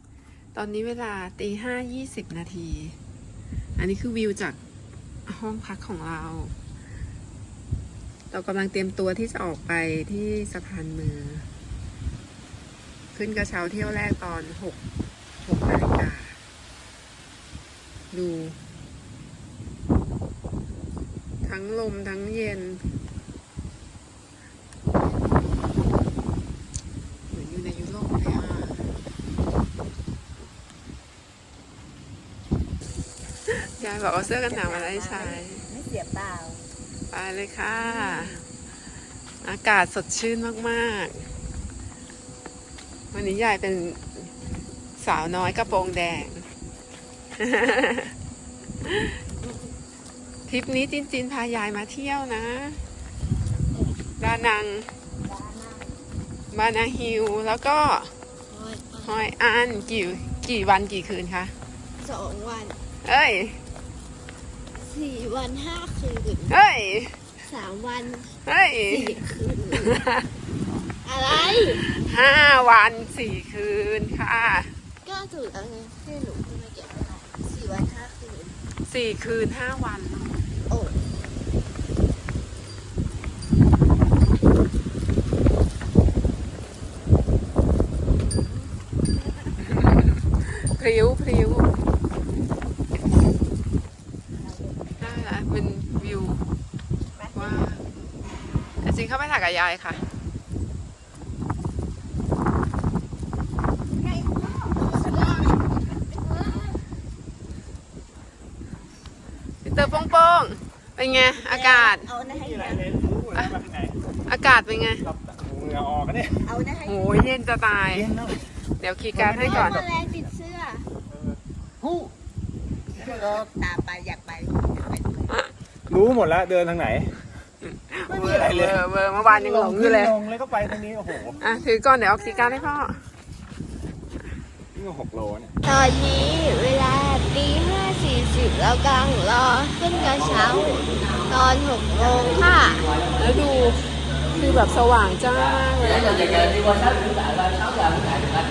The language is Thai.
ตอนนี้เวลาตีห้ายี่สิบนาที อันนี้คือวิวจากห้องพักของเรา เรากำลังเตรียมตัวที่จะออกไปที่สะพานมือ ขึ้นกระเช้าเที่ยวแรกตอนหกหกนาฬิกา ดู ทั้งลมทั้งเย็น เหมือนอยู่ในยุโรปเลยอะ ยายบอกเอาเสื้อกันหนาวมาให้ใช้ ไม่เสียเปล่า ไปเลยค่ะ อากาศสดชื่นมากๆ วันนี้ยายเป็นสาวน้อยกระโปรงแดง ทริปนี้จินจินพายายมาเที่ยวนะดานัง บานาฮิลแล้วก็ฮอยอันกี่กี่วันกี่คืนคะ สองวัน เอ้ย สี่วันห้าคืนเอ้ยสามวันเฮ้ยสี่คืน อะไรห้าวันสี่คืนค่ะก็ถูกแล้วไงที่หนูพูดเมื่อกี้สี่วันห้าคืนสี่คืนห้าวัน โอ้พริ้วพริ้วได้ละเป็นวิวว่าแต่จริงเข้าไปถ่าย กับยายค่ะพี่เตอร์โป้งๆเป็นไง อากาศ เอานะให้นี่อะไรนะเลยรู้เลยมาที่ไหนอากาศเป็นไงหลับตาเหงื่อออกกันเนี่ยเอานะให้โหเย็นจะตายเย็นเนาะเดี๋ยวคีย์การ์ดให้ก่อนแมลงติดเสื้อฮู้ตามไปอยากไปอยากไป รู้หมดแล้วเดินทางไหน ไม่มีอะไรเลยเวอร์เวอร์เมื่อวานยังหลงอยู่เลยลงเลยก็ไปทางนี้โอ้โหอะถือก่อนเดี๋ยวเอาคีย์การ์ดให้พ่อนี่ก็หกโลเนี่ย ตอนนี้เวลาตีห้าสี่สิบแล้วกำลังรอขึ้นกระเช้า ตอนหกโมงค่ะ แล้วดูคือแบบสว่างจ้ามากเลย